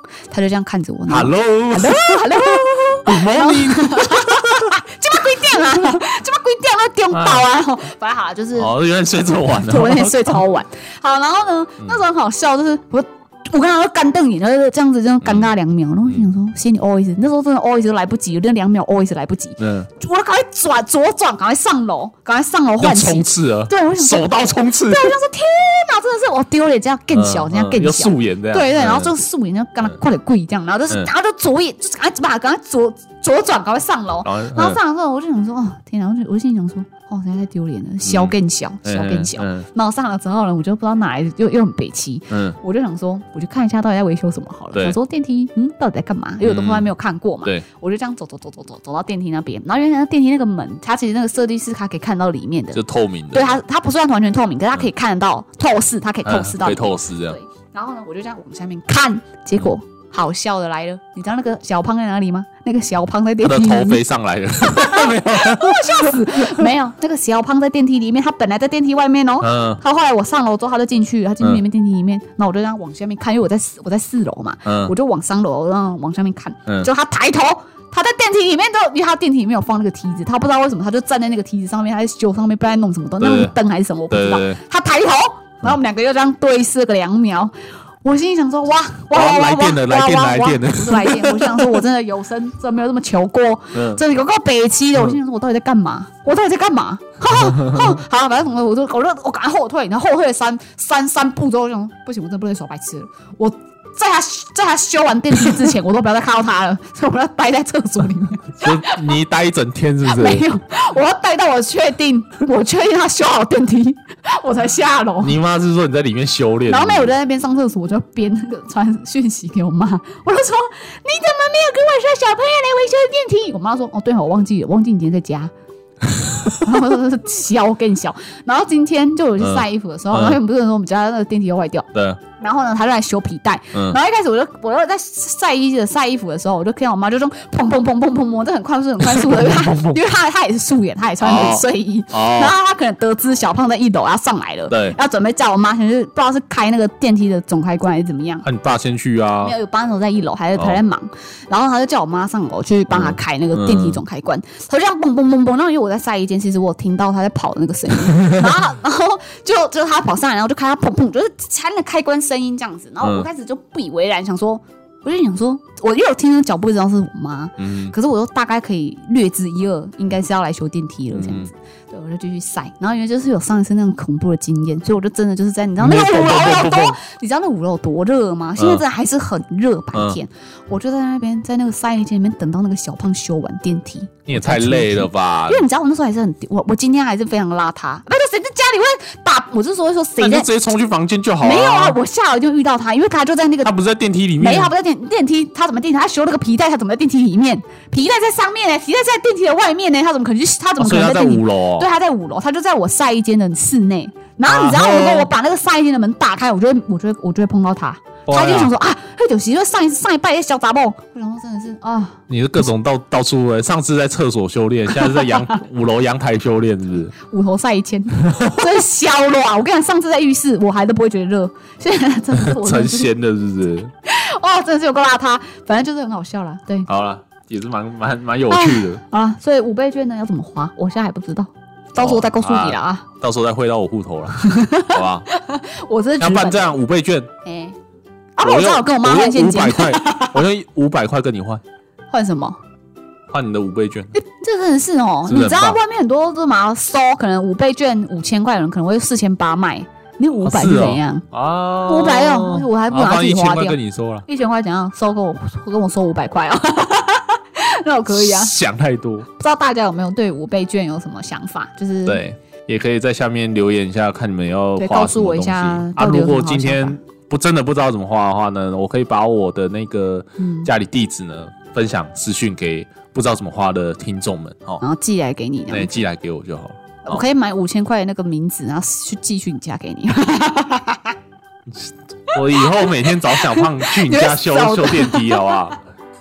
他就这样看着我，然后，Hello，Hello，Good morning。这样啊，这么规定那电爆啊，吼反正好啦就是哦，原来睡这么晚了。对我那天睡超晚。好，然后呢，那时候很好笑，就是我。我看到他干瞪眼，然后就这样子，这样尴尬两秒，然后我心想说，心里 always 那时候真的 always 都来不及，那两秒 always 来不及，嗯，我要赶快转左转，赶快上楼，赶快上楼要换冲洗。刺啊！对，我想说，手到冲刺，我想说，天哪，真的是我丢脸，这样更小，这样更要小。素颜这样。对对，然后嗯就素颜，然后赶快快点跪这样，然后就是，嗯然后就左眼，就是赶快把赶快左左转，赶快上楼。然后然嗯后上来之后，我就想说，哦，天哪！我就我心里想说，哦，人家太丢脸了，小更小，小更小。嗯然后上了之后呢，我就不知道哪来，又又很北齐，嗯，我就想说，我就看一下到底在维修什么好了。对想说电梯，嗯，到底在干嘛？因为我都从来没有看过嘛。对，我就这样走走走走走走到电梯那边，然后原来那电梯那个门，它其实那个设计师他可以看到里面的，就透明的，对它它不算完全透明，可是它可以看得到、透视，它可以透视嗯到嗯里被面、透视这样对，然后呢，我就这样往下面看，结果、好笑的来了，你知道那个小胖在哪里吗？那个小胖在电他梯的里头面飞上来了，没有，那个小胖在电梯里面，他本来在电梯外面哦。嗯他后来我上楼之后，他就进去了，他进去里面电梯里面，那、我就这样往下面看，因为我在四我在四楼嘛，嗯我就往三楼，然后往下面看，嗯就他抬头，他在电梯里面就，因为他电梯里面有放那个梯子，他不知道为什么他就站在那个梯子上面，他在修上面，不知道在弄什么东西，对那是灯还是什么，我不知道对对对。他抬头，然后我们两个又这样对视个两秒，我心里想说哇哇哇哇哇来电了哇来电哇来哇电了不是来电，我想说我真的有生真没有这么求过，嗯这有个北七的，我心想说，我到底在干嘛？我到底在干嘛？哈哈哈好了，反正我就我就我赶快后退，然后后退了三三三步之后，我想说不行，我真的不能耍白痴了。我在他在他修完电梯之前，我都不要再看到他了，所以我要待在厕所里面。就你待一整天是不没是？有，我要待到我确定，我确定他修好电梯，我才下楼。你妈是说你在里面修炼？然后妹我在那边上厕所，我就边那个传讯息给我妈，我就说你怎么没有跟我说小朋友来维修电梯？我妈说哦，对哦，我忘记了，忘记你今天在家。 然后我说小更小，然后今天就我去晒衣服的时候，嗯嗯然后我们不是说我们家那个电梯要坏掉，对，然后呢，他就来修皮带，嗯然后一开始我就我就在晒衣的晒衣服的时候，我就看到我妈就这种砰砰砰砰砰砰，这很快速很快 速的，因为她因为她她也是素颜，她也穿着睡衣，哦然后她可能得知小胖在一楼要上来了，对要准备叫我妈，就是不知道是开那个电梯的总开关还是怎么样。那你爸先去啊没，有，有帮手在一楼，还在还在忙，然后她就叫我妈上楼去帮她开那个电梯总开关，她就这样蹦蹦蹦蹦。然后因为我在晒衣间，其实我有听到她在跑的那个声音，然后她然后就就她跑上来，然后就看她砰砰，就是她那个开关声音这样子。然后我嗯开始就不以为然，想说，我就想说，我又有听那个脚步，知道是我妈，嗯可是我又大概可以略知一二，应该是要来修电梯了这样子。嗯对，我就继续晒。然后因为就是有上一次那种恐怖的经验，所以我就真的就是在嗯你知道那个五楼有多，你知道那五楼有多热吗？现在真的还是很热，白嗯天、我就在那边在那个晒衣间里面等到那个小胖修完电梯，你也太累了吧因？为你知道我那时候还是很我我今天还是非常邋遢，那个谁在家里会打？我是说那说谁你就在直？接冲去房间就好了。没有啊，，我下楼就遇到他，因为他就在那个他不是在电梯里面，没有，他不啊在电电梯，他怎么电梯？他修了个皮带，他怎么在电梯里面？皮带在上面呢，皮带在电梯的外面呢，他怎么可能去？他怎哦么可所以能他在电梯？五楼哦。对，他啊在五楼，他就在我晒衣间的室内。然后你知道，啊如果嘿我把那个晒衣间的门打开，我就会，我就会，我就会碰到他。哇他就想说啊，他有时因为上一上一拜的小杂梦，我想说真的是啊，你是各种到到处欸上次在厕所修 炼，现在是在阳五楼阳台修炼，是不是？五头晒一 千，真消了啊！我跟你讲，上次在浴室我还都不会觉得热，现在真的 是我真成的是仙了，是不是？哦，真的是有够邋遢，反正就是很好笑啦。对，好了，也是蛮蛮蛮有趣的，好啦，啊所以五倍券呢要怎么花，我现在还不知道，到时候再告诉你哦了啊。到时候再汇到我户 头了，好吧？我这是要举不本然这，样五倍券，哎、啊不，我正用好跟我妈换现五金百，块，我用五百块跟你换，换什么？换换你的五倍 券，这真的是哦，是你不是知很道棒外面很多都嘛收，可能五倍券五千块，有人可能会四千八卖，你五百哦是是哦怎样？啊，五百哦我还不拿啊自己一千花块掉跟你说了，一千块怎样收跟我跟我收五百块哦？ 那我可以啊，想太多，不知道大家有没有对五倍券有什么想法？就是，对，也可以在下面留言一下，看你们要嗯对花告什诉么我一东西下啊。到底有如什么果好今想天法不真的不知道怎么花的话呢，我可以把我的那个嗯家里地址呢、分享私讯给不知道怎么花的听众们哦，然后寄来给你这那你样。寄来给我就好了。我可以买五千块的那个名字，然后去寄去你家给你。 我以后每天找小胖去你你家会 修扫修的电梯，好不 好？